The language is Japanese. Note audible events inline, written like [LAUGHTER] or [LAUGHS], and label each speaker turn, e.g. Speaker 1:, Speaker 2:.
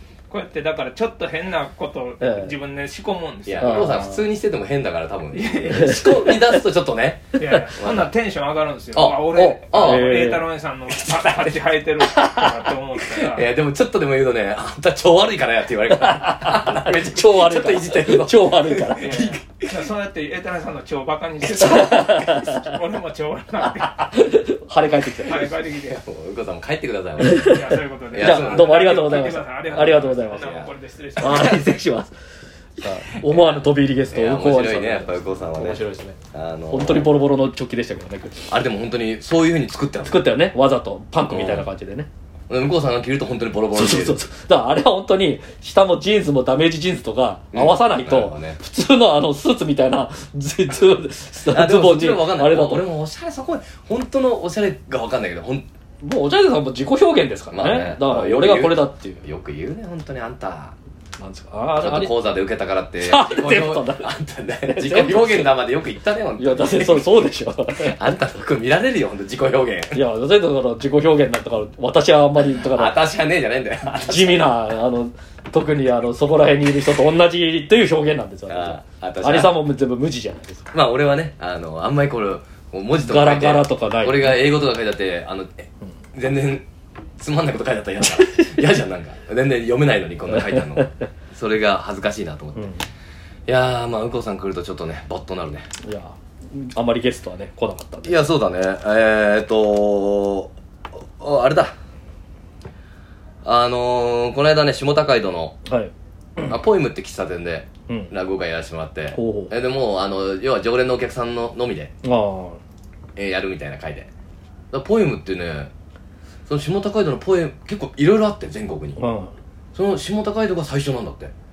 Speaker 1: こうやってだからちょっと変なことを
Speaker 2: ええ
Speaker 1: 自分で仕込むんで
Speaker 3: い
Speaker 1: す
Speaker 3: や、
Speaker 1: よ
Speaker 2: うん
Speaker 3: お父さん普通にしてても変だから多分。仕込み出すとちょっとね。
Speaker 1: い
Speaker 2: [LAUGHS]
Speaker 1: やいやそんなテンション上がるんですよ。
Speaker 3: あ
Speaker 1: あ、俺、
Speaker 3: おあ
Speaker 1: あ、
Speaker 2: えー
Speaker 1: 栄太郎さんのパパッチ履いてるとかって思っ
Speaker 2: [LAUGHS]
Speaker 1: た
Speaker 3: い
Speaker 1: ら、
Speaker 3: や、でもちょっとでも言うとね、あんた超悪いからやって言われる
Speaker 2: [LAUGHS]
Speaker 3: から。めっちゃ
Speaker 2: 超悪い
Speaker 3: ちょっと
Speaker 2: から。
Speaker 3: いじってるの。
Speaker 2: 超悪いから。
Speaker 1: いやいやそうやって栄太郎さんの超バカにしてた。俺も超バ
Speaker 2: [LAUGHS]
Speaker 1: カ
Speaker 2: 跳ね返ってき
Speaker 1: に。は
Speaker 2: て。
Speaker 1: い、帰って
Speaker 2: [LAUGHS]
Speaker 1: きて。
Speaker 3: もう、うこさんも帰ってください。
Speaker 1: いや、そういうことで。
Speaker 3: じゃあ
Speaker 2: どうもありがとうございました
Speaker 1: あ
Speaker 2: ありがとうございました
Speaker 1: どもこれで失礼します。
Speaker 2: はい、失礼します。思わぬ飛び入りゲス
Speaker 3: い
Speaker 2: ト
Speaker 3: や
Speaker 2: 右近
Speaker 3: 面白
Speaker 2: 兄さ
Speaker 3: い
Speaker 2: ん
Speaker 3: ねやっぱりこうさんはね
Speaker 2: 面白いですね
Speaker 3: あの
Speaker 2: 本当にボロボロのチョッキでしたけどね
Speaker 3: あれでも本当にそういうふうに作ってある
Speaker 2: 作ったよねわざとパンクみたいな感じでね
Speaker 3: 向こうさんが着ると本当にボロボロ
Speaker 2: そう
Speaker 3: に
Speaker 2: そう
Speaker 3: 着
Speaker 2: そ
Speaker 3: る
Speaker 2: うだからあれは本当に下もジーンズもダメージジーンズとか合わさない
Speaker 3: うんなる
Speaker 2: と
Speaker 3: ほどね
Speaker 2: 普通のあのスーツみた
Speaker 3: [LAUGHS]
Speaker 2: いなズズズ
Speaker 3: あでも
Speaker 2: ボン
Speaker 3: そ
Speaker 2: ジ
Speaker 3: れ
Speaker 2: ー
Speaker 3: も分かん
Speaker 2: ン
Speaker 3: ない
Speaker 2: あれだと
Speaker 3: 俺
Speaker 2: も
Speaker 3: もおしゃれそこ本当のおしゃれが分かんないけどほん
Speaker 2: うおじゃれさんも自己表現ですから
Speaker 3: まあ
Speaker 2: ね
Speaker 3: ね
Speaker 2: だから俺がこれだっていう
Speaker 3: よく言うね本当にあんた
Speaker 2: なんですかあ
Speaker 3: ちょ
Speaker 2: ーあ
Speaker 3: っと
Speaker 2: れ
Speaker 3: 講座で受けたからって
Speaker 2: あ
Speaker 3: 自己
Speaker 2: 全部
Speaker 3: 表
Speaker 2: だ
Speaker 3: あんたね自己表現だまでよく言ったね本
Speaker 2: いや
Speaker 3: 当
Speaker 2: だっ
Speaker 3: に
Speaker 2: てそうそう
Speaker 3: [LAUGHS]
Speaker 2: でしょ
Speaker 3: あんたの服見られるよ本当自己表現
Speaker 2: いやだってだから自己表現だったから私はあんまりだから
Speaker 3: 私はねえじゃねえんだよ
Speaker 2: 地味な、あの、特にあの、そこら辺にいる人と同じっていう表現なんですよ。
Speaker 3: ああ私は
Speaker 2: アリさんも全部無地じゃないですか。
Speaker 3: まあ俺はねあのあんまりこれこう文字とか書いて
Speaker 2: ガラガラとかない
Speaker 3: 俺が英語とか書いてあってあの、え全然つまんないこと書いてあったら嫌
Speaker 2: [LAUGHS]
Speaker 3: だ嫌じゃんなんか全然読めないのにこんな書いてあるのそれが恥ずかしいなと思って、いやーまあ右近さん来るとちょっとねボッとなるね
Speaker 2: いや、あんまりゲストはね、来なかったん
Speaker 3: い
Speaker 2: で。
Speaker 3: やそうだねえー、っとおあれだあのー、この間ね下高井戸の
Speaker 2: はい。
Speaker 3: あポイムって喫茶店で
Speaker 2: うん。
Speaker 3: 落語会やらせてもらって、
Speaker 2: ほうほう
Speaker 3: えでもうあの要は常連のお客さんののみで
Speaker 2: ああ。
Speaker 3: えーやるみたいな回でだからポエムってねその下高井戸のポエム結構いろいろあって全国に
Speaker 2: うん。
Speaker 3: その下高井戸が最初なんだって